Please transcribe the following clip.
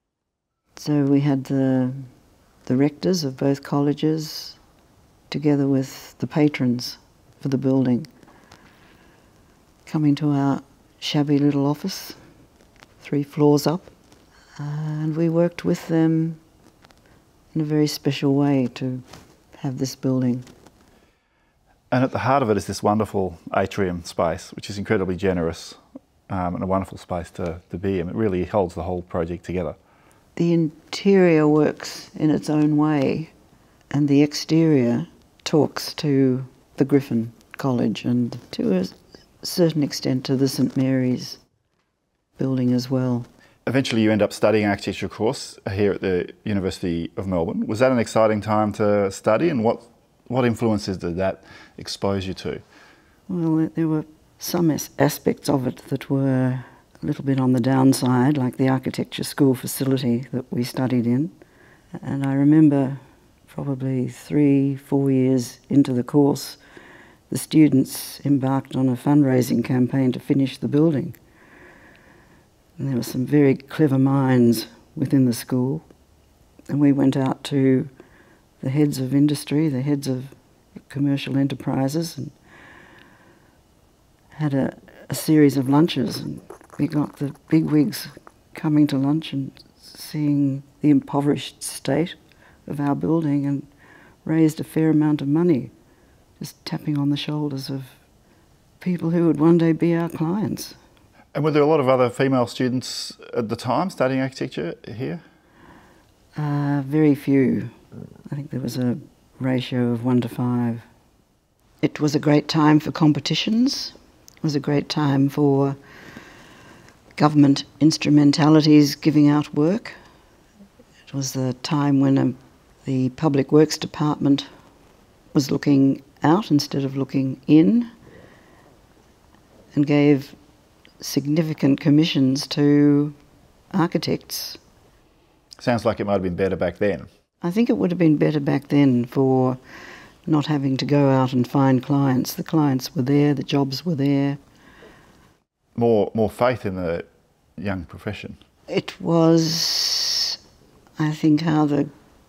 So we had the, the rectors of both colleges together with the patrons for the building coming to our shabby little office, three floors up, and we worked with them in a very special way to have this building. And at the heart of it is this wonderful atrium space, which is incredibly generous um, and a wonderful space to, to be in. It really holds the whole project together. The interior works in its own way, and the exterior talks to the Griffin College and to a certain extent to the St Mary's building as well. Eventually, you end up studying architecture course here at the University of Melbourne. Was that an exciting time to study, and what what influences did that expose you to? Well, there were some aspects of it that were a little bit on the downside, like the architecture school facility that we studied in. And I remember probably three, four years into the course, the students embarked on a fundraising campaign to finish the building. And there were some very clever minds within the school. And we went out to the heads of industry, the heads of commercial enterprises, and had a, a series of lunches. And we got the bigwigs coming to lunch and seeing the impoverished state of our building and raised a fair amount of money, just tapping on the shoulders of people who would one day be our clients. And were there a lot of other female students at the time studying architecture here? Uh, very few. I think there was a ratio of one to five. It was a great time for competitions. It was a great time for government instrumentalities giving out work. It was the time when um, the Public Works Department was looking out instead of looking in and gave significant commissions to architects. Sounds like it might have been better back then. I think it would have been better back then for not having to go out and find clients. The clients were there, the jobs were there. More, more faith in the young profession. It was, I think, how the